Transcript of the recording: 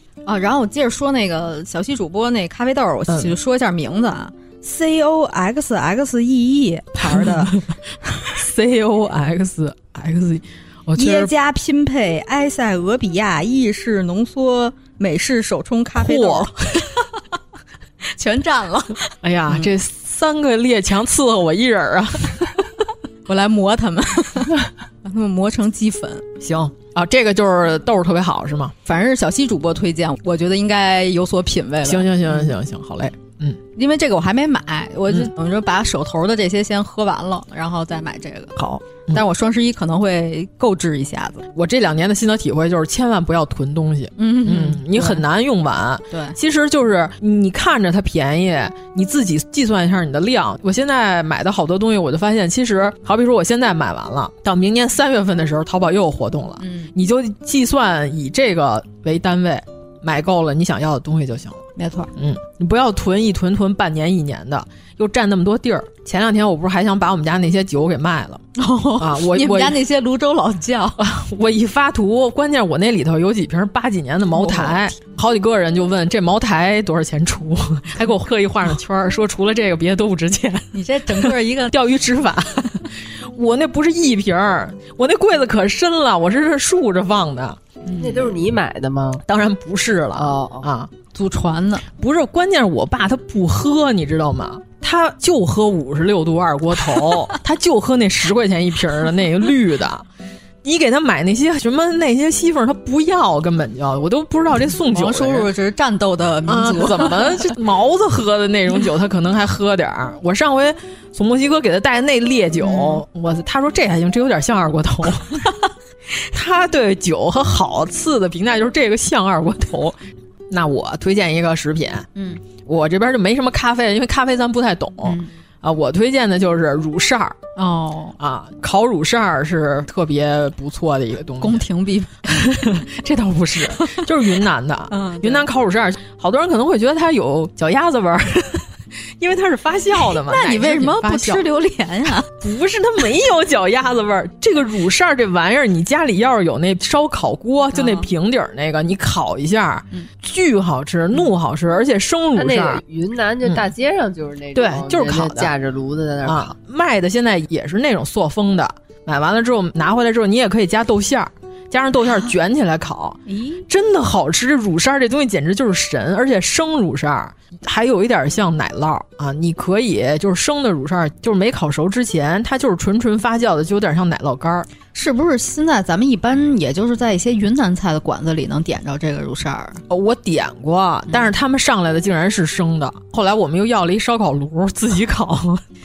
啊，然后我接着说那个小西主播那咖啡豆，我就说一下名字啊，C O X X E E 牌的 ，C O X X。耶加拼配埃塞俄比亚意式浓缩美式手冲咖啡豆， 全占了。哎呀，嗯、这三个列强伺候我一人啊！我来磨他们， 把他们磨成鸡粉。行啊，这个就是豆特别好是吗？反正是小西主播推荐，我觉得应该有所品味了。行行行行行，好嘞。嗯，因为这个我还没买，我就等着把手头的这些先喝完了，然后再买这个。好，但我双十一可能会购置一下子。我这两年的心得体会就是，千万不要囤东西。嗯嗯，你很难用完。对， 其实就是你看着它便宜，你自己计算一下你的量。我现在买的好多东西，我就发现，其实好比说我现在买完了，到明年三月份的时候，淘宝又有活动了。嗯，你就计算以这个为单位，买够了你想要的东西就行了。没错，嗯，你不要囤一囤囤半年一年的，又占那么多地儿。前两天我不是还想把我们家那些酒给卖了、哦、啊？我你们家那些泸州老窖， 我一发图，关键我那里头有几瓶八几年的茅台，哦、好几个人就问这茅台多少钱出， 还给我特意画上圈儿，哦、说除了这个别的都不值钱。你这整个一个钓鱼执法， 我那不是一瓶儿，我那柜子可深了，我是竖着放的。嗯、那都是你买的吗？当然不是了哦啊。 祖传的不是，关键是我爸他不喝，你知道吗？他就喝五十六度二锅头，他就喝那十块钱一瓶的那个绿的。你给他买那些什么那些西凤，他不要，根本就我都不知道这送酒。叔叔这是战斗的民族， 啊、怎 么这毛子喝的那种酒，他可能还喝点儿。我上回从墨西哥给他带那烈酒，嗯、我他说这还行，这有点像二锅头。他对酒和好次的评价就是这个像二锅头。那我推荐一个食品，嗯，我这边就没什么咖啡，因为咖啡咱不太懂。嗯啊，我推荐的就是乳扇儿哦，啊，烤乳扇儿是特别不错的一个东西，宫廷必这倒 不是，就是云南的，嗯，云南烤乳扇儿，好多人可能会觉得它有脚丫子味儿， 因为它是发酵的嘛。 那你为什么不吃榴莲呀、啊？不是，它没有脚丫子味儿。这个乳扇儿这玩意儿，你家里要是有那烧烤锅，就那平底儿那个，你烤一下，嗯、巨好吃，怒好吃，而且生乳扇儿。云南就大街上就是那种，嗯、啊对，就是烤的，架着炉子在那烤、啊。卖的现在也是那种塑封的，买完了之后拿回来之后，你也可以加豆馅儿。加上豆馅卷起来烤， 咦、啊，真的好吃！这乳扇这东西简直就是神，而且生乳扇还有一点像奶酪啊。你可以就是生的乳扇，就是没烤熟之前，它就是纯纯发酵的，就有点像奶酪干儿。 是不是现在咱们一般也就是在一些云南菜的馆子里能点着这个乳扇儿、啊哦？我点过，但是他们上来的竟然是生的。嗯、后来我们又要了一烧烤炉自己烤。